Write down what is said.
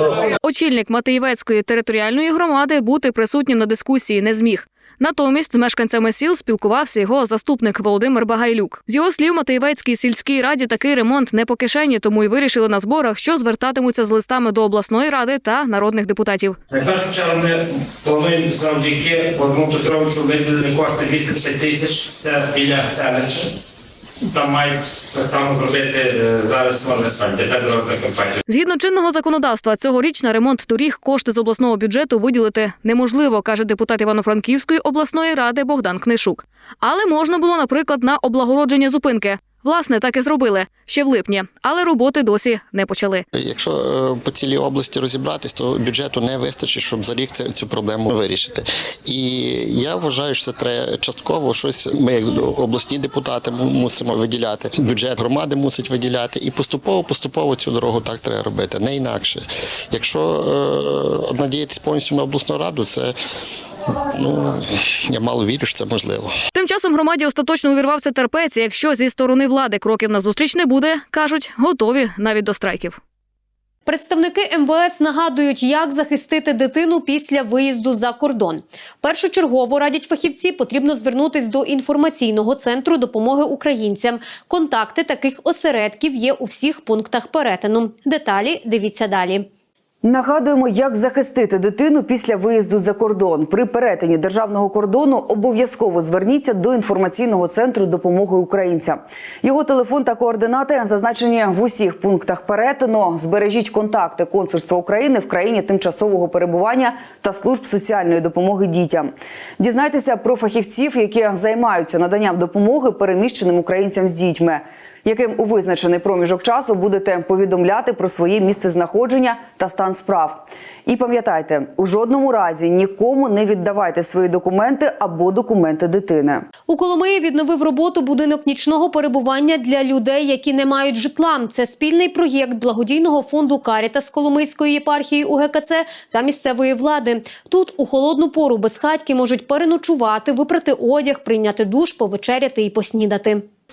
Очільник Матеєвецької територіальної громади бути присутнім на дискусії не зміг. Натомість з мешканцями сіл спілкувався його заступник Володимир Багайлюк. З його слів, Матеєвецькій сільській раді такий ремонт не по кишені, тому й вирішили на зборах, що звертатимуться з листами до обласної ради та народних депутатів. На першу чергу ми плануємо завдяки Петровичу виділені кошти 250 тисяч. Це біля селища. Там мають так зробити е, зараз можна компанія. Згідно чинного законодавства, цьогоріч на ремонт доріг кошти з обласного бюджету виділити неможливо, каже депутат Івано-Франківської обласної ради Богдан Книшук. Але можна було, наприклад, на облагородження зупинки. Власне, так і зробили ще в липні, але роботи досі не почали. Якщо е, по цілій області розібратись, то бюджету не вистачить, щоб за рік цю, проблему вирішити. І я вважаю, що це треба частково щось. Ми, як обласні депутати, мусимо виділяти. Бюджет громади мусить виділяти, і поступово, поступово цю дорогу так треба робити, не інакше. Якщо е, надіятися повністю на обласну раду, це ну я мало вірю, що це можливо. Тим часом громаді остаточно увірвався терпець. Якщо зі сторони влади кроків на зустріч не буде, кажуть, готові навіть до страйків. Представники МВС нагадують, як захистити дитину після виїзду за кордон. Першочергово радять фахівці, потрібно звернутись до інформаційного центру допомоги українцям. Контакти таких осередків є у всіх пунктах перетину. Деталі дивіться далі. Нагадуємо, як захистити дитину після виїзду за кордон. При перетині державного кордону обов'язково зверніться до інформаційного центру допомоги українцям. Його телефон та координати зазначені в усіх пунктах перетину. Збережіть контакти консульства України в країні тимчасового перебування та служб соціальної допомоги дітям. Дізнайтеся про фахівців, які займаються наданням допомоги переміщеним українцям з дітьми яким у визначений проміжок часу будете повідомляти про своє місце знаходження та стан справ. І пам'ятайте, у жодному разі нікому не віддавайте свої документи або документи дитини. У Коломиї відновив роботу будинок нічного перебування для людей, які не мають житла. Це спільний проєкт благодійного фонду Карітас Коломийської єпархії УГКЦ та місцевої влади. Тут у холодну пору безхатьки можуть переночувати, випрати одяг, прийняти душ, повечеряти і поснідати.